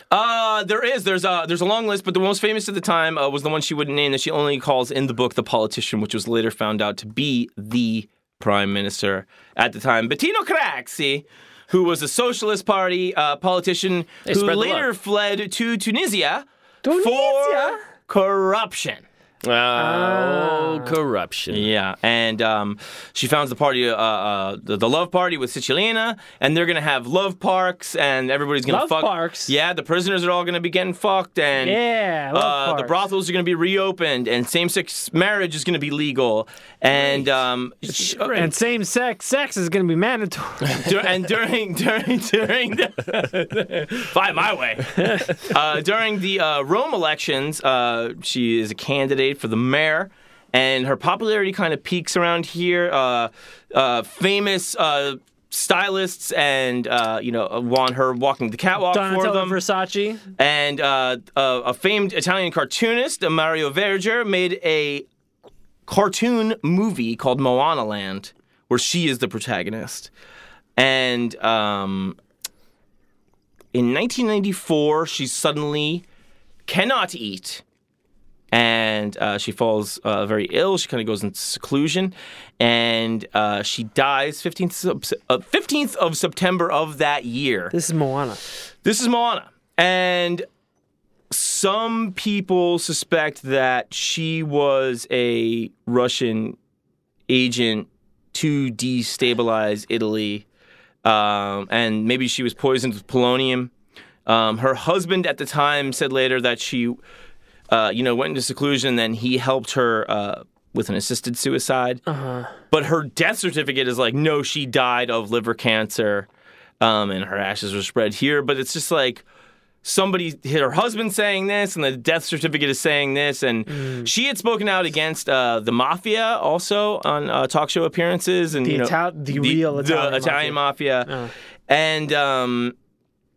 Uh, there is. There's a there's a long list, but the most famous at the time uh, was the one she wouldn't name that she only calls in the book the politician, which was later found out to be the prime minister at the time, Bettino Craxi, who was a socialist party uh, politician who spread the later love. fled to Tunisia, Tunisia? for corruption. Oh, corruption. Yeah, and um, she founds the party, uh, uh, the, the love party with Sicilina, and they're gonna have love parks, and everybody's gonna Love fuck. parks? Yeah, the prisoners are all gonna be getting fucked, and Yeah, love uh, the parks. brothels are gonna be reopened, and same-sex marriage is gonna be legal, and um, sh- and same sex sex is gonna be mandatory. dur- and during during during the, by my way uh, during the uh, Rome elections, uh, she is a candidate for the mayor. And her popularity kind of peaks around here. Uh, uh, famous uh, stylists and uh, you know want her walking the catwalk for Donatello them. Versace. And uh, a, a famed Italian cartoonist, uh, Mario Verger, made a cartoon movie called Moana Land, where she is the protagonist. And um, in 1994, she suddenly cannot eat. And uh, she falls uh, very ill. She kind of goes into seclusion, and uh, she dies 15th of, Sep- uh, 15th of September of that year. This is Moana. This is Moana. And some people suspect that she was a Russian agent to destabilize Italy. Um, and maybe she was poisoned with polonium. Um, her husband at the time said later that she, uh, you know, went into seclusion. Then he helped her uh, with an assisted suicide. But her death certificate is like, no, she died of liver cancer, um, and her ashes were spread here. But it's just like somebody, her husband saying this, and the death certificate is saying this. And Mm. she had spoken out against uh, the mafia also on uh, talk show appearances. And The you know, Ital- the real Italian Uh. mafia. And um,